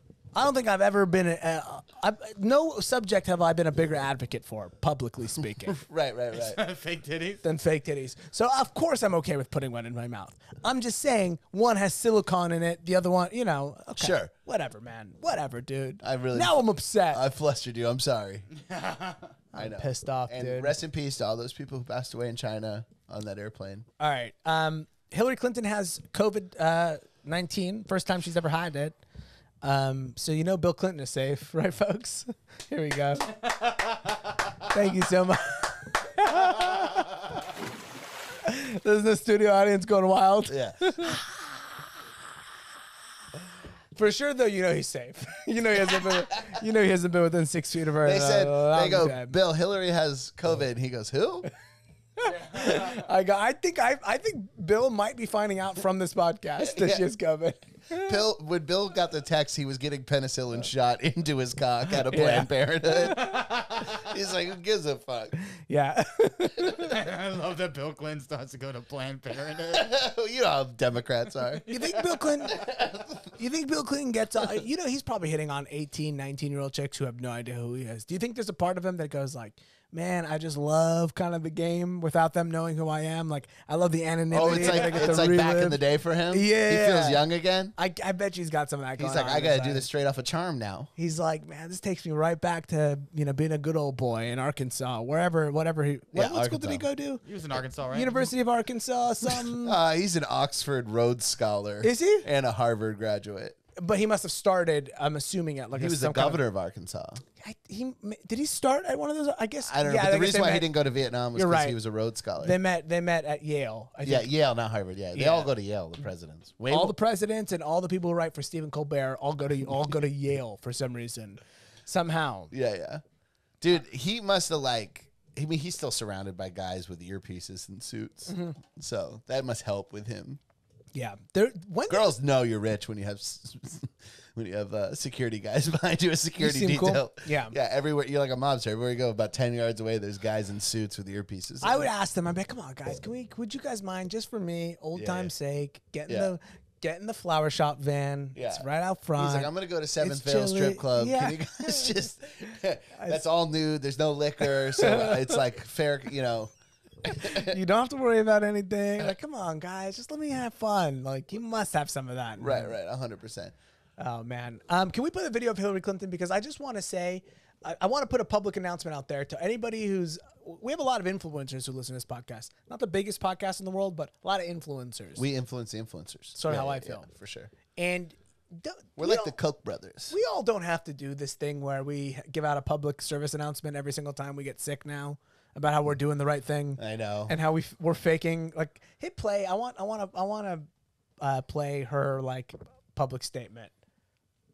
I don't think I've ever been. A, a, I, no subject have I been a bigger advocate for, publicly speaking, Right, right, right. Fake titties. than fake titties. So of course I'm okay with putting one in my mouth. I'm just saying one has silicone in it, the other one, you know. Okay, Sure. Whatever, man. Whatever, dude. I really- now I'm upset. I flustered you. I'm sorry. I know. pissed off, and dude. rest in peace to all those people who passed away in China on that airplane. All right. Um, Hillary Clinton has COVID uh, 19. First time she's ever had it. Um, so you know Bill Clinton is safe, right, folks? Here we go. Thank you so much. There's the studio audience going wild. Yeah. For sure, though, you know he's safe. you know he hasn't been. You know he hasn't been within six feet of her. They said they go, time. Bill, Hillary has COVID. And he goes, Who? I got. I think. I. I think Bill might be finding out from this podcast that she Yeah. has COVID. Bill when Bill got the text, he was getting penicillin shot into his cock at a Yeah. Planned Parenthood. He's like, Who gives a fuck? Yeah. I love that Bill Clinton starts to go to Planned Parenthood. you know how Democrats are. You think Bill Clinton? You think Bill Clinton gets on? You know, he's probably hitting on 18, 19 year old chicks who have no idea who he is. Do you think there's a part of him that goes like, "Man, I just love kind of the game without them knowing who I am. Like, I love the anonymity. Oh, it's that I like get it's like back in the day for him. Yeah. He feels young again. I, I bet she's got some of that. He's like, on I gotta do this straight off a charm now. He's like, man, this takes me right back to you know being a good old boy in Arkansas, wherever, whatever he. What, Yeah, what school did he go to? He was in Arkansas, right? University of Arkansas, some. Uh, he's an Oxford Rhodes Scholar. Is he? And a Harvard graduate. But he must have started. I'm assuming at like He a, was the some kind governor of Arkansas. I, he did he start at one of those? I guess I don't know. Yeah, but I the guess reason they why he met- didn't go to Vietnam was You're because right. he was a Rhodes Scholar. They met. They met at Yale. I yeah, think. Yale, not Harvard. Yeah, they Yeah. all go to Yale. The presidents. Way all the presidents and all the people who write for Stephen Colbert all go to all go to Yale for some reason, somehow. Yeah, yeah. Dude, he must have like. I mean, he's still surrounded by guys with earpieces and suits, Mm-hmm. so that must help with him. Yeah, there. When Girls know you're rich when you have s- when you have uh, security guys behind you, a security seem cool. detail. Yeah. yeah. Everywhere you're like a mobster. Everywhere you go, about ten yards away, there's guys in suits with earpieces. I would ask them, I'd be like, come on, guys, can we? Would you guys mind just for me, old Yeah, time's sake, getting Yeah. the get in the flower shop van? Yeah. It's right out front. He's like, I'm gonna go to Seventh It's chilly. Strip Club. Yeah. Can you guys just? that's all nude. There's no liquor, so it's like fair. You know, you don't have to worry about anything. Like, come on, guys, just let me have fun. Like, you must have some of that. right, right, hundred percent. Oh man, um, can we put a video of Hillary Clinton because I just want to say, I, I want to put a public announcement out there to anybody who's. We have a lot of influencers who listen to this podcast. Not the biggest podcast in the world, but a lot of influencers. We influence the influencers. Sort of Yeah, how I feel. yeah, for sure. and do- We're we like all- the Koch brothers. We all don't have to do this thing where we give out a public service announcement every single time we get sick now about how we're doing the right thing I know. and how we f- we're faking. Like, hit play. I want. I want to. I want to uh, play her like public statement.